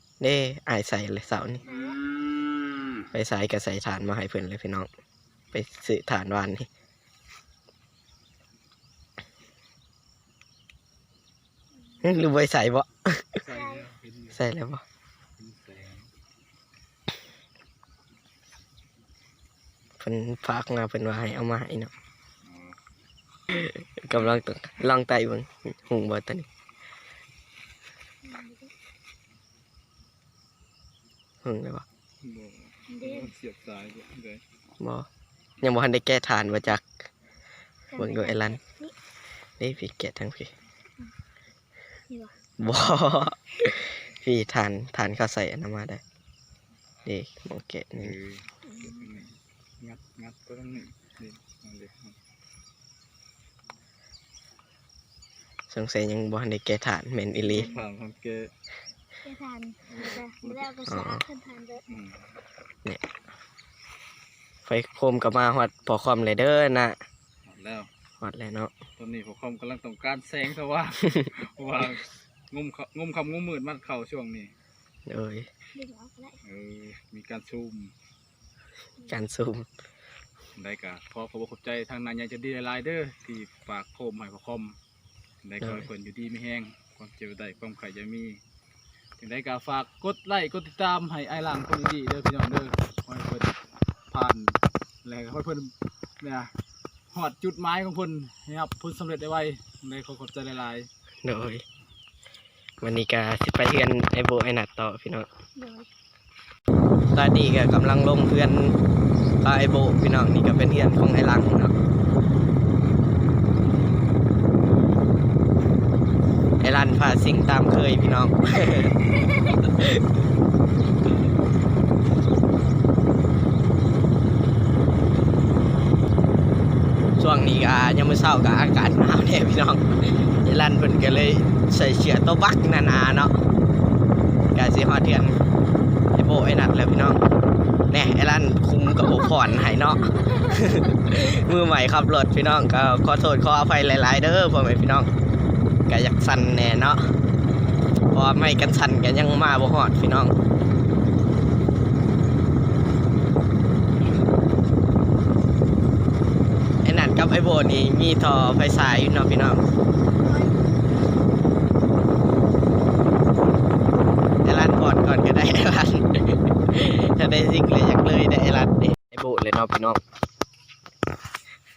เด้อายใส่เลยเสาร์นี้หาไปสายกับใส่ฐานมาให้เพิ่นเลยพี่น้อง ไปซื้อฐานวานนี่หึหรือไว้ใส่บ่ใส่แล้วเป็นใส่แล้วบ่เป็นแสงเพิ่นฝากมาเพิ่นว่าให้เอามาให้เนาะอ๋อ กำลังตลองไต่เบิ่งหุงบ่ตอนนี้หุงได้บ่บ่เด่นเสียบสายบ่เลยบ่ยังบ่ทันได้แก้ฐานมาจากเบิ่งดูไอ้ลันนี่นี่พี่แกะทั้งพี่นี่วะบ่พี่ฐานฐานเขาใส่อันนั้นมาได้เด็กมองแกะเอนี่อเก็บอันนี้งัดงัดตัวนั้นนี่นี่เอาเลย สงสัยยังบ่ทันได้แก้ฐานแม่นอีหลีผ่านความเกะแค่ฐานไม่ได้เอาไปสาขึ้นฐานเลยอืมไฟโคมก็มาฮอดพอคอมเลยเด้อนะหมดแล้วฮอดแล้วเนาะตอนนี้ผมคอมกำลังต้องการแสงสว่างเพราะว่างุ่มเขางุ่มคำงุ่มมืดมันเข้าช่วงนี้เอ้ยดึงออกก็ได้เออมีการซูมการซูมได้กะขอขอบคุณใจทางนายใหญ่ใจะดีหลายๆเด้อที่ฝากโคมให้พอคอม ได้ก็ให้เพิ่นอยู่ดีไม่แห้งความเจ็บได้ความไข่จะมีถึงได้กะฝากกดไลค์กดติดตามให้ไอ้หลังคนดีเด้อพี่น้องเด้อขอให้เพิ่นผ่านแล้วก็ขอให้เพิ่นเนี่ยหอดจุดหมายของเพิ่นให้ครับเพิ่นสำเร็จได้ไวได้ขอขอบใจหลายๆโดยวันนี้ก็สิไปเฮือนไอ้โบไอ้นัดต่อพี่น้องโดยตอนนี้ก็กำลังลงเพื่อนกับไอ้โบพี่น้องนี่ก็เป็นเฮือนของไอ้ลังเนาะ ไอ้ลันพาสิ่งตามเคยพี่น้อง ช่วงนี้ก็ยังไม่เศร้ากับอากาศหนาวเนี่ยพี่น้องไอ้ลันเพิ่นก็เลยใส่เสื้อตัวบักหนาๆเนาะกาสิฮอดเทือนไอ้โบไอ้นัดแล้วพี่น้องแน่ไอ้ลันคุมกับโอผ่อนให้เนาะมือใหม่ขับรถพี่น้องก็ขอโทษขออภัยหลาย ๆ เด้อพ่อแม่พี่น้อง ก็อยากสั่นแน่เนาะเพราะว่าไม่กันสั่นกันยังมาบ่ฮอดพี่น้องไอ้นัดกับไอ้โบนี่มีท่อไฟสายอยู่เนาะพี่น้องไอ้ร้านก่อนก่อนก็ได้ไอ้ร้านถ้าได้สิ่งเลยอยากเลยได้ไอ้ร้านนี่ไอ้โบเลยเนาะพี่น้อง